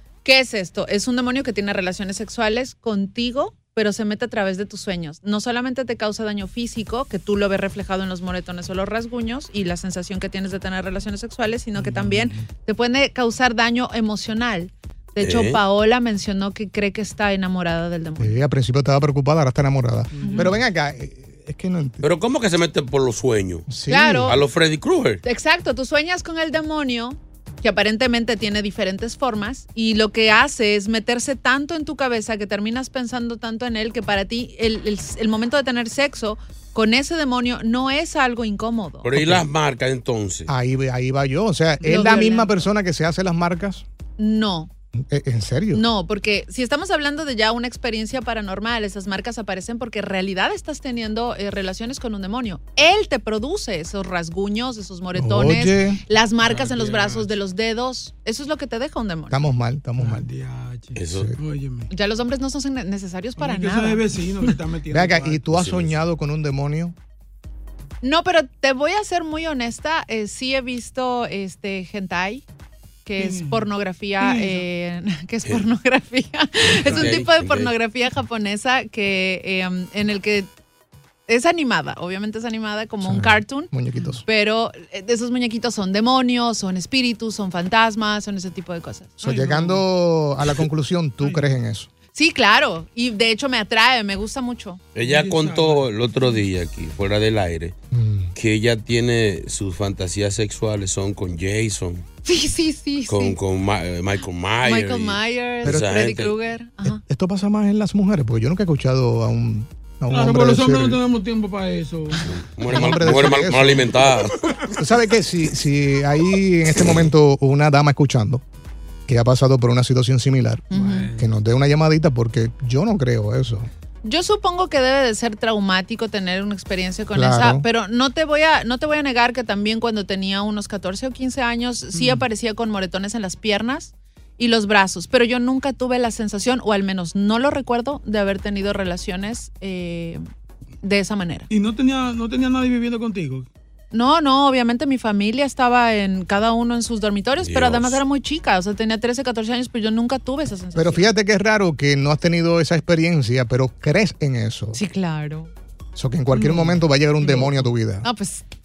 qué es esto es un demonio que tiene relaciones sexuales contigo pero se mete a través de tus sueños. No solamente te causa daño físico, que tú lo ves reflejado en los moretones o los rasguños y la sensación que tienes de tener relaciones sexuales, sino que también te puede causar daño emocional. De hecho, ¿Eh? Paola mencionó que cree que está enamorada del demonio. Mm. Sí, pues, al principio estaba preocupada, ahora está enamorada. Pero ven acá, eh, es que no Pero ¿cómo que se mete por los sueños? Claro. A los Freddy Krueger. Exacto, tú sueñas con el demonio que aparentemente tiene diferentes formas y lo que hace es meterse tanto en tu cabeza que terminas pensando tanto en él que para ti el, el- el momento de tener sexo con ese demonio no es algo incómodo. Pero ¿y las marcas entonces? Ah, Ahí, ve- ahí va yo. O sea, ¿es Lo la violento. misma persona que se hace las marcas? No, Eh, ¿En serio? No, porque si estamos hablando de ya una experiencia paranormal, esas marcas aparecen porque en realidad estás teniendo eh, relaciones con un demonio. Él te produce esos rasguños, esos moretones, Oye. las marcas en los Adiós. brazos de los dedos. Eso es lo que te deja un demonio. Estamos mal, estamos mal. Eso. Ya los hombres no son ne- necesarios para que nada. sabe vecino que está metiendo. Ve acá, ¿y tú has soñado con un demonio? No, pero te voy a ser muy honesta. eh, sí he visto este hentai, que es pornografía, eh, que es pornografía. es un Hentai, tipo de hentai. pornografía japonesa que eh, en el que es animada, obviamente es animada como un cartoon. Muñequitos. Pero eh, esos muñequitos son demonios, son espíritus, son fantasmas, son ese tipo de cosas. So, llegando a la conclusión, ¿tú crees en eso? Sí, claro. Y de hecho me atrae, me gusta mucho. Ella contó el otro día aquí, fuera del aire, que ella tiene sus fantasías sexuales son con Jason, Sí, sí, sí. con, sí. con Ma- eh, Michael Myers. Michael y- Myers, Pero- Esa Freddy gente- Krueger. Esto pasa más en las mujeres, porque yo nunca he escuchado a un, a un Claro, hombre pero los decir- hombres no tenemos tiempo para eso. Mujer Un mal, mujer hombre decir mal- eso. mal alimentada. ¿Tú sabes qué? Si, si hay en este momento una dama escuchando que ha pasado por una situación similar, que nos dé una llamadita porque yo no creo eso. Yo supongo que debe de ser traumático tener una experiencia con Claro. esa, pero no te voy a no te voy a negar que también cuando tenía unos 14 o 15 años sí Mm. aparecía con moretones en las piernas y los brazos, pero yo nunca tuve la sensación o al menos no lo recuerdo de haber tenido relaciones eh, de esa manera. Y no tenía, no tenía nadie viviendo contigo. No, no, obviamente mi familia estaba en cada uno en sus dormitorios, pero Dios. además era muy chica, o sea, tenía 13, 14 años, pero yo nunca tuve esa sensación. Pero fíjate que es raro que no has tenido esa experiencia, pero crees en eso. Sí, Mm. claro. Eso que en cualquier momento va a llegar un demonio a tu vida. No, pues